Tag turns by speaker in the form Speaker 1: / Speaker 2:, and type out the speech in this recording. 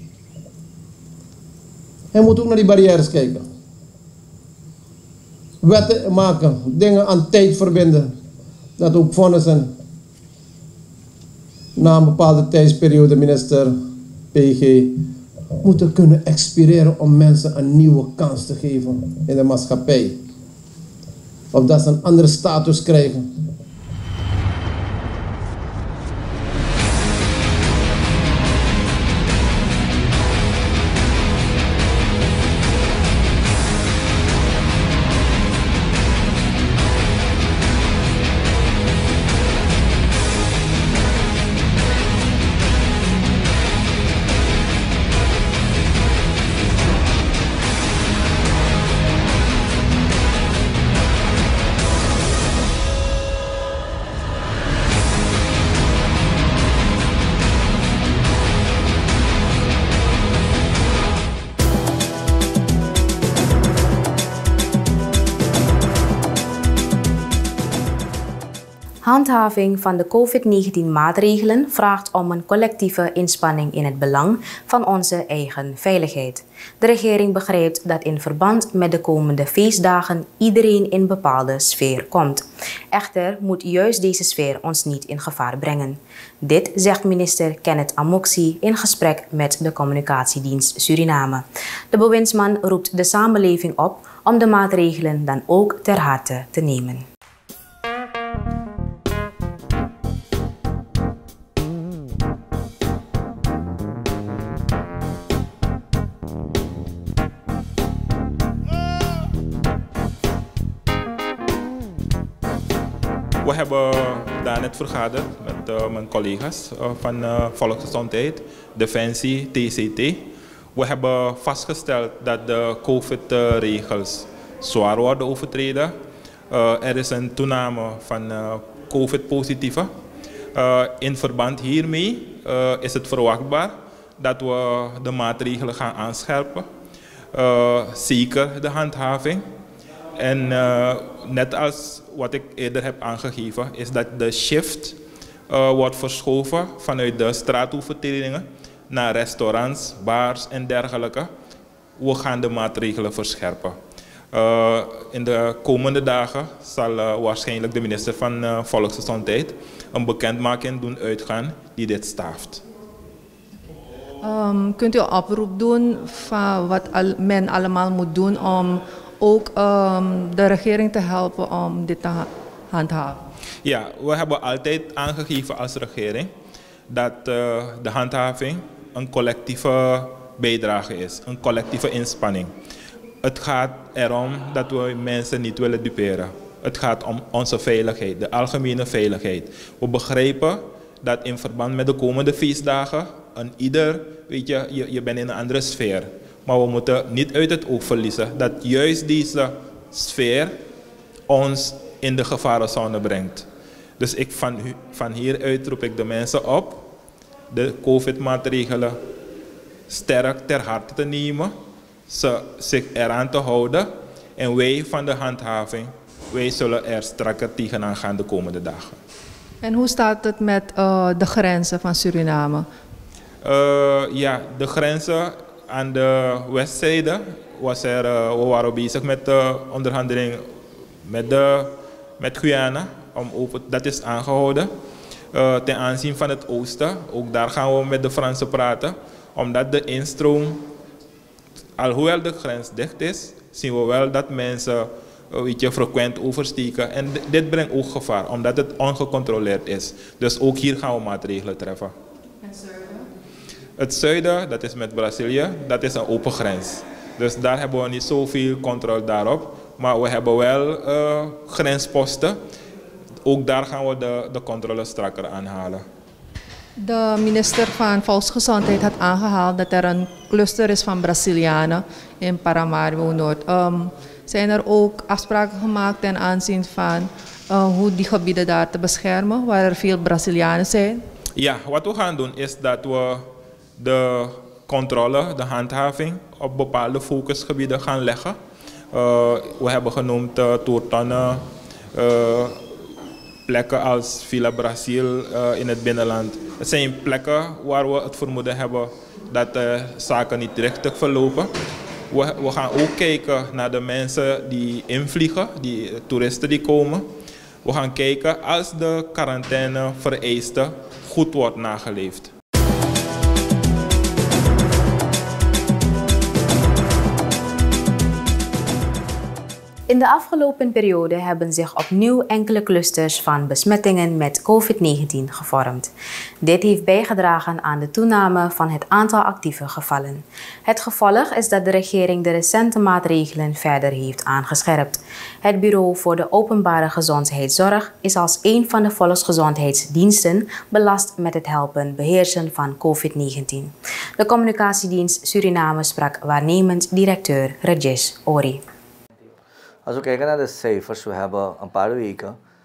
Speaker 1: Hij moet ook naar die barrières kijken. Wetten maken, dingen aan tijd verbinden. Dat ook vonnissen. Na een bepaalde tijdsperiode, minister PG, moeten kunnen expireren om mensen een nieuwe kans te geven in de maatschappij. Of dat ze een andere status krijgen.
Speaker 2: Handhaving van de COVID-19-maatregelen vraagt om een collectieve inspanning in het belang van onze eigen veiligheid. De regering begrijpt dat in verband met de komende feestdagen iedereen in bepaalde sfeer komt. Echter moet juist deze sfeer ons niet in gevaar brengen. Dit zegt minister Kenneth Amoxi in gesprek met de communicatiedienst Suriname. De bewindsman roept de samenleving op om de maatregelen dan ook ter harte te nemen.
Speaker 3: Hebben daar net vergaderd met uh, mijn collega's uh, van uh, Volksgezondheid, Defensie, TCT. We hebben vastgesteld dat de COVID-regels zwaar worden overtreden. er is een toename van COVID-positieven. in verband hiermee is het verwachtbaar dat we de maatregelen gaan aanscherpen. zeker de handhaving. En net als wat ik eerder heb aangegeven, is dat de shift uh, wordt verschoven vanuit de straatovertredingen naar restaurants, bars en dergelijke. We gaan de maatregelen verscherpen. Uh, in de komende dagen zal uh, waarschijnlijk de minister van Volksgezondheid een bekendmaking doen uitgaan die dit staaft.
Speaker 4: Um, kunt u oproep doen van wat al, men allemaal moet doen om ook um, de regering te helpen om dit te handhaven?
Speaker 3: Ja, we hebben altijd aangegeven als regering dat uh, de handhaving een collectieve bijdrage is, een collectieve inspanning. Het gaat erom dat we mensen niet willen duperen. Het gaat om onze veiligheid, de algemene veiligheid. We begrijpen dat in verband met de komende feestdagen, een ieder, weet je, je, je bent in een andere sfeer. Maar we moeten niet uit het oog verliezen dat juist deze sfeer ons in de gevarenzone brengt. Dus ik van, van hieruit roep ik de mensen op de COVID-maatregelen sterk ter harte te nemen, ze, zich eraan te houden en wij van de handhaving, wij zullen er strakker tegenaan gaan de komende dagen.
Speaker 4: En hoe staat het met uh, de grenzen van Suriname?
Speaker 3: Uh, ja, de grenzen aan de westzijde was er, uh, we waren bezig met de onderhandeling met, de, met Guyana. Om open, dat is aangehouden. Uh, ten aanzien van het oosten, ook daar gaan we met de Fransen praten. Omdat de instroom, alhoewel de grens dicht is, zien we wel dat mensen uh, weet je, frequent oversteken. En dit brengt ook gevaar, omdat het ongecontroleerd is. Dus ook hier gaan we maatregelen treffen. Het zuiden, dat is met Brazilië, dat is een open grens. Dus daar hebben we niet zoveel controle daarop. Maar we hebben wel uh, grensposten. Ook daar gaan we de, de controle strakker aanhalen.
Speaker 4: De minister van Volksgezondheid had aangehaald dat er een cluster is van Brazilianen in Paramaribo Noord. Um, zijn er ook afspraken gemaakt ten aanzien van uh, hoe die gebieden daar te beschermen, waar er veel Brazilianen zijn?
Speaker 3: Ja, wat we gaan doen is dat we de controle, de handhaving op bepaalde focusgebieden gaan leggen. Uh, we hebben genoemd uh, toertannen, uh, plekken als Villa Brasil in het binnenland. Het zijn plekken waar we het vermoeden hebben dat de zaken niet richtig verlopen. We, we, gaan ook kijken naar de mensen die invliegen, die toeristen die komen. We gaan kijken als de quarantaine vereisten goed wordt nageleefd.
Speaker 2: In de afgelopen periode hebben zich opnieuw enkele clusters van besmettingen met COVID-19 gevormd. Dit heeft bijgedragen aan de toename van het aantal actieve gevallen. Het gevolg is dat de regering de recente maatregelen verder heeft aangescherpt. Het Bureau voor de Openbare Gezondheidszorg is als een van de volksgezondheidsdiensten belast met het helpen beheersen van COVID-19. De communicatiedienst Suriname sprak waarnemend directeur Rajesh Ori.
Speaker 5: Als we kijken naar de cijfers, we hebben een paar weken